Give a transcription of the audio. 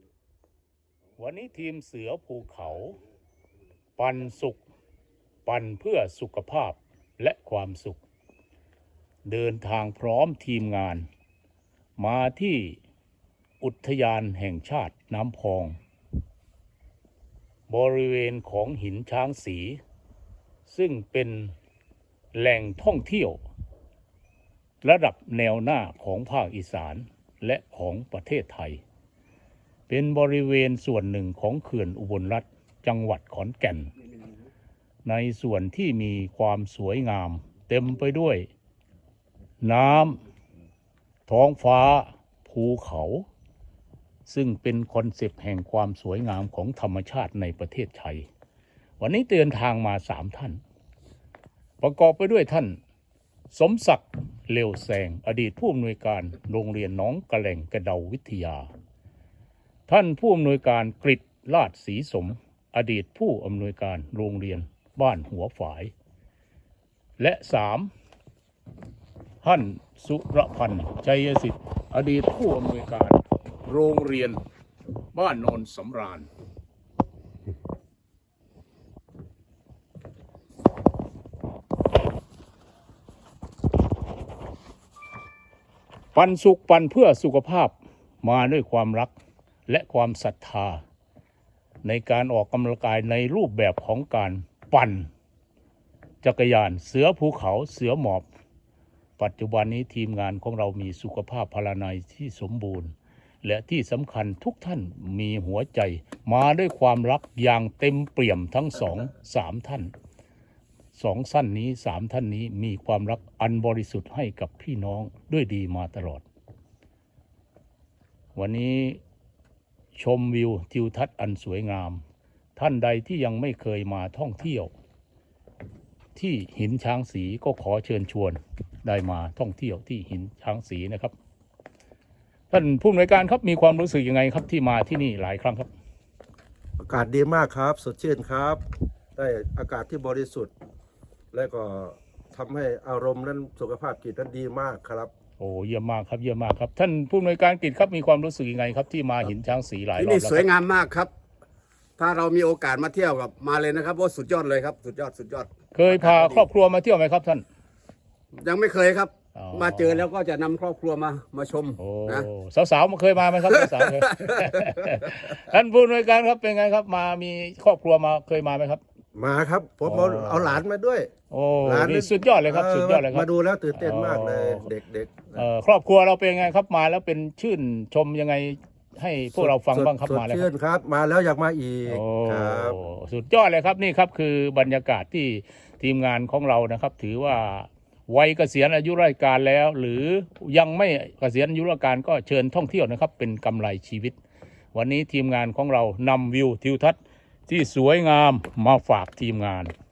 วันนี้ทีมเสือภูเขา ปันสุข ปันเพื่อสุขภาพและความสุข เดินทางพร้อมทีมงาน มาที่อุทยานแห่งชาติน้ำพอง บริเวณของหินช้างสี ซึ่งเป็นแหล่งท่องเที่ยว ระดับแนวหน้าของภาคอีสานและของประเทศไทย เป็นบริเวณส่วนหนึ่งของเขื่อนอุบลรัฐจังหวัดขอนแก่น ในส่วนที่มีความสวยงาม เต็มไปด้วย น้ำท้องฟ้า ภูเขา ซึ่งเป็นคอนเซปต์แห่งความสวยงามของธรรมชาติในประเทศไทย วันนี้เดินทางมาสามท่าน ประกอบไปด้วยท่าน สมศักดิ์ เลวแสงอดีตผู้อำนวยการโรงเรียนน้องกระแหล่งกระเดาวิทยา ท่านผู้อำนวยการกริตลาดศรีสม อดีตผู้อำนวยการโรงเรียนบ้านหัวฝาย และสามท่านสุรพันธ์ชัยสิทธิ์ อดีตผู้อำนวยการ โรงเรียนบ้านโนนสำราญ ปันสุขปันเพื่อสุขภาพมาด้วยความรักและความศรัทธา ในการออกกำลังกายในรูปแบบของการปั่น จักรยานเสือภูเขาเสือหมอบ ปัจจุบันนี้ทีมงานของเรามีสุขภาพพลานัยที่สมบูรณ์ และที่สำคัญทุกท่านมีหัวใจ มาด้วยความรักอย่างเต็มเปี่ยมทั้งสองสามท่าน สองสั้นนี้สามท่านนี้มีความรักอันบริสุทธิ์ให้กับพี่น้องด้วยดีมาตลอด วันนี้ชมวิวทิวทัศน์อันสวยงาม ท่านใดที่ยังไม่เคยมาท่องเที่ยว ที่หินช้างสีก็ขอเชิญชวนได้มาท่องเที่ยวที่หินช้างสีนะครับ ท่านผู้อำนวยการครับมีความรู้สึกยังไงครับที่มาที่นี่หลายครั้งครับ อากาศดีมากครับ สดชื่นครับ ได้อากาศที่บริสุทธิ์ และก็ทำให้อารมณ์นั้นสุขภาพจิตนั้นดีมากครับ โอ้เยี่ยมมากครับเยี่ยมมากครับ ท่านผู้อำนวยการกิจครับมีความรู้สึกยังไงครับที่มาหินช้างสีหลายรที่อบนี่แล้วสวยครับงามมากครับ ถ้าเรามีโอกาสมาเที่ยวกับมาเลยนะครับว่าสุดยอดเลยครับ สุดยอดสุดยอด เคยพาครอบครัวมาเที่ยวไหมครับท่าน ยังไม่เคยครับ อ๋อ มาเจอแล้วก็จะนำครอบครัวมามาชมโอ้นะสาวๆมาเคยมาไหมครับสาวๆเคย ท่านผู้อำนวยการครับเป็นไงครับ มามีครอบครัวมาเคยมาไหมครับ มาครับผมอ๋อเอาเอาหลานมาด้วย โอ้หลาน นี่สุดยอดเลยครับ สุดยอดเลยครับ มาดูแล้วตื่นเต้นมากเลยอ๋อ เด็กเอ่อครอบครัวเราเป็นไงครับมาแล้วเป็นชื่นชมยังไงให้พวกเราฟังบ้างครับสดมาแล้วคชื่รับนครับ มาแล้วอยากมาอีกโอ้ครับ สุดยอดเลยครับนี่ครับคือบรรยากาศที่ทีมงานของเรานะครับ ถือว่าวัยเกษียณอายุราชการแล้ว หรือยังไม่เกษียณอายุราชการก็เชิญท่องเที่ยวนะครับ เป็นกำไรชีวิต วันนี้ทีมงานของเรานำวิวทิวทัศน์ ที่สวยงามมาฝากทีมงาน